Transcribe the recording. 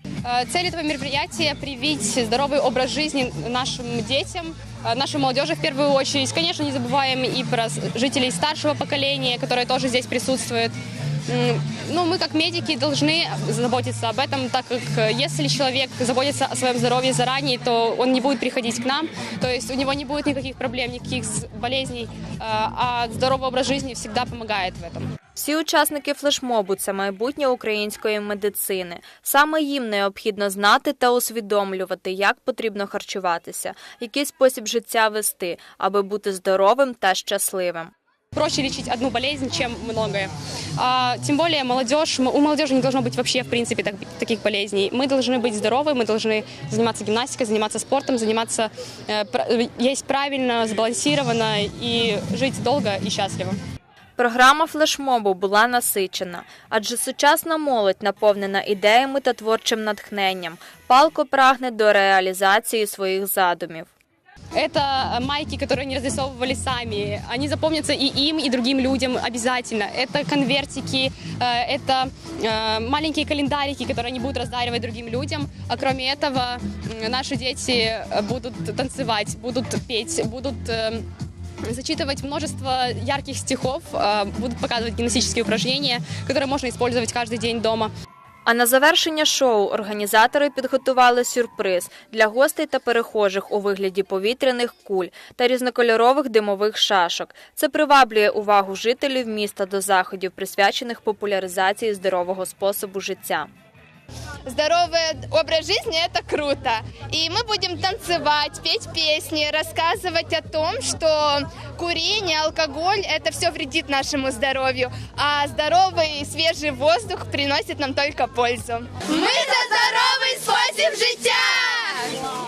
Е, Цель этого мероприятия – привить здоровый образ жизни нашим детям, е, нашей молодежи в первую очередь. Конечно, не забываем и про жителей старшего поколения, которые тоже здесь присутствуют ну, мы как медики должны заботиться об этом, так как э, если человек заботится о своем здоровье заранее, то он не будет приходить к нам, то есть у него не будет никаких проблем, никаких болезней, э, а здоровый образ жизни всегда помогает в этом. Всі учасники флешмобу це майбутнє української медицини. Саме їм необхідно знати та усвідомлювати, як потрібно харчуватися, який спосіб життя вести, аби бути здоровим та щасливим. Проще лечить одну болезнь, чем многое. А, тем более молодежь, у молодежи не должно быть вообще, в принципе, так, таких болезней. Мы должны быть здоровы, мы должны заниматься гимнастикой, заниматься спортом, заниматься, э, э, есть правильно, сбалансированно и жить долго и счастливо. Програма флешмобу була насичена, адже сучасна молодь наповнена ідеями та творчим натхненням. Палко прагне до реалізації своїх задумів. Это майки, которые они разрисовывали сами. Они запомнятся и им, и другим людям обязательно. Это конвертики, э, это э, маленькие календарики, которые они будут раздаривать другим людям. А кроме этого, наши дети будут танцевать, будут петь, будут э, зачитывать множество ярких стихов, будут показывать гимнастические упражнения, которые можно использовать каждый день дома. А на завершення шоу організатори підготували сюрприз для гостей та перехожих у вигляді повітряних куль та різнокольорових димових шашок. Це приваблює увагу жителів міста до заходів, присвячених популяризації здорового способу життя. здоровый образ жизни – это круто. И мы будем танцевать, петь песни, рассказывать о том, что курение, алкоголь – это все вредит нашему здоровью, а здоровый свежий воздух приносит нам только пользу. Мы за здоровый способ життя!